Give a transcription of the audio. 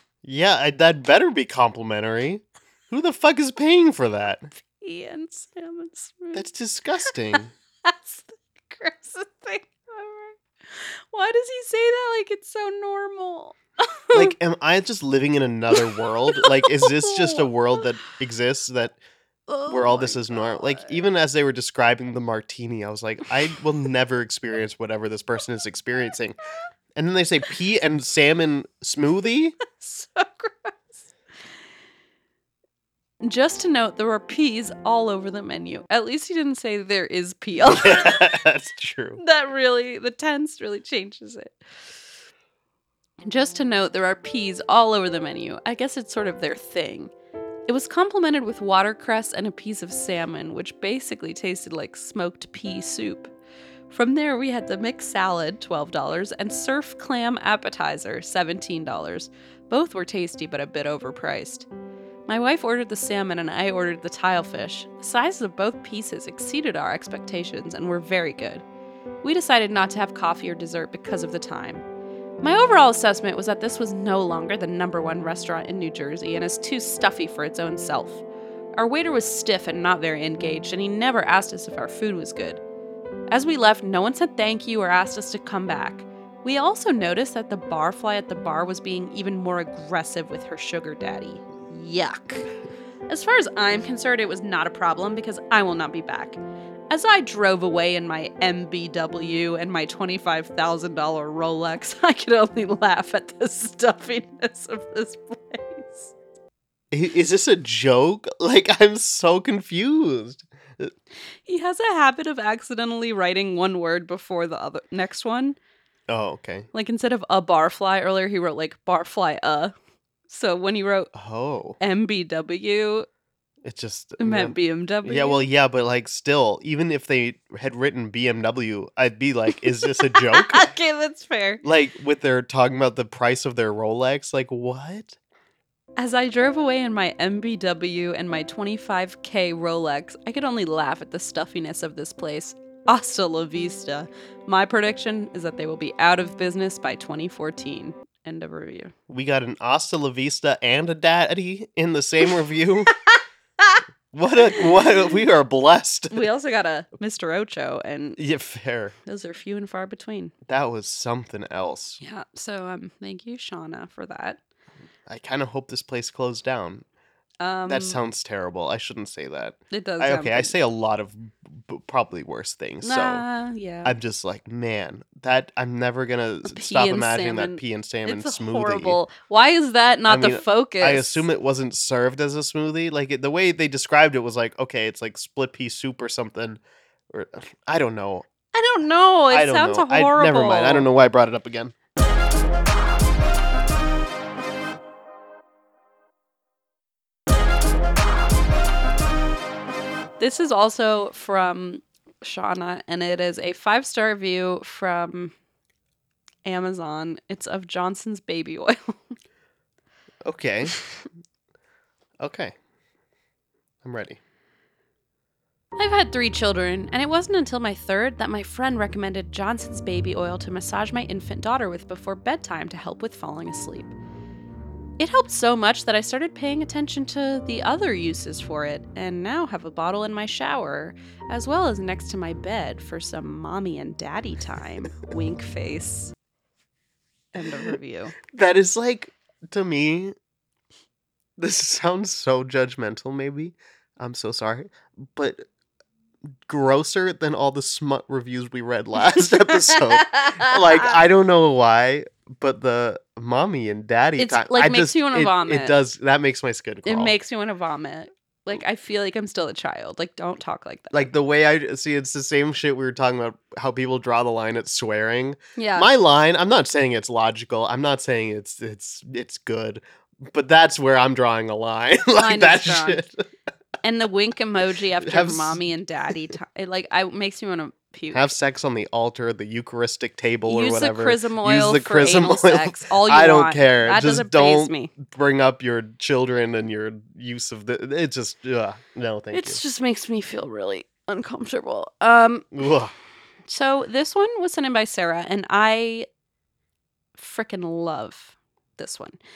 Yeah, I, that better be complimentary. Who the fuck is paying for that? pea and salmon smoothie. That's disgusting. That's the grossest thing ever. Why does he say that like it's so normal? Like, am I just living in another world? Like, is this just a world that exists that oh where all Oh this is normal? Like, even as they were describing the martini, I was like, I will never experience whatever this person is experiencing. And then they say pea and salmon smoothie. so gross. Just to note, there were peas all over the menu. At least he didn't say there is pea. the That's true. that really the tense really changes it. Just to note, there are peas all over the menu. I guess it's sort of their thing. It was complemented with watercress and a piece of salmon, which basically tasted like smoked pea soup. From there, we had the mixed salad, $12, and surf clam appetizer, $17. Both were tasty but a bit overpriced. My wife ordered the salmon and I ordered the tilefish. The sizes of both pieces exceeded our expectations and were very good. We decided not to have coffee or dessert because of the time. My overall assessment was that this was no longer the number one restaurant in New Jersey and is too stuffy for its own self. Our waiter was stiff and not very engaged, and he never asked us if our food was good. As we left, no one said thank you or asked us to come back. We also noticed that the barfly at the bar was being even more aggressive with her sugar daddy. Yuck. As far as I'm concerned, it was not a problem because I will not be back. As I drove away in my MBW and my $25,000 Rolex, I could only laugh at the stuffiness of this place. Is this a joke? Like I'm so confused. He has a habit of accidentally writing one word before the other next one. Oh, okay. Like instead of a barfly earlier, he wrote like barfly a. Uh. So when he wrote Oh, MBW, it just it meant BMW. Yeah, well, yeah, but like still, even if they had written BMW, I'd be like, is this a joke? okay, that's fair. like with their talking about the price of their Rolex, like what? As I drove away in my MBW and my 25k Rolex, I could only laugh at the stuffiness of this place. Hasta la vista. My prediction is that they will be out of business by 2014. End of review. We got an Hasta La Vista and a Daddy in the same review. what a what? We are blessed. We also got a Mr. Ocho, and Yeah, fair. those are few and far between. That was something else. Yeah, so um, thank you, Shauna, for that. I kind of hope this place closed down. Um, that sounds terrible. I shouldn't say that. It does. I, okay, I say a lot of b- probably worse things. So yeah. I'm just like, man, that I'm never gonna stop imagining salmon- that pea and salmon it's smoothie. horrible. Why is that not mean, the focus? I assume it wasn't served as a smoothie. Like it, the way they described it was like, okay, it's like split pea soup or something. Or I don't know. I don't know. It I don't sounds know. horrible. I, never mind. I don't know why I brought it up again. This is also from Shauna, and it is a five star review from Amazon. It's of Johnson's baby oil. Okay. okay. I'm ready. I've had three children, and it wasn't until my third that my friend recommended Johnson's baby oil to massage my infant daughter with before bedtime to help with falling asleep. It helped so much that I started paying attention to the other uses for it, and now have a bottle in my shower, as well as next to my bed for some mommy and daddy time. Wink face. End of review. That is like to me. This sounds so judgmental. Maybe I'm so sorry, but grosser than all the smut reviews we read last episode. like I don't know why, but the mommy and daddy It's, time, like, I makes just, you wanna it, vomit. It does. That makes my skin It makes me want to vomit. Like mm. I feel like I'm still a child. Like don't talk like that. like the way I see. It's the same shit we were talking about. How people draw the line at swearing. yeah. My line. I'm not saying it's logical. I'm not saying it's it's it's good. But that's where I'm drawing a line. like Mine is that shit. and the wink emoji after Have mommy and daddy it like I makes me want to puke. Have sex on the altar, the Eucharistic table, or Use the whatever. chrism oil the for chrism anal oil. sex. All you I don't want. care. That Just don't me. Bring up your children and your use of the. It just. Ugh, no, thank you. It just makes me feel really uncomfortable. Um. Ugh. So this one was sent in by Sarah, and I freaking love this one.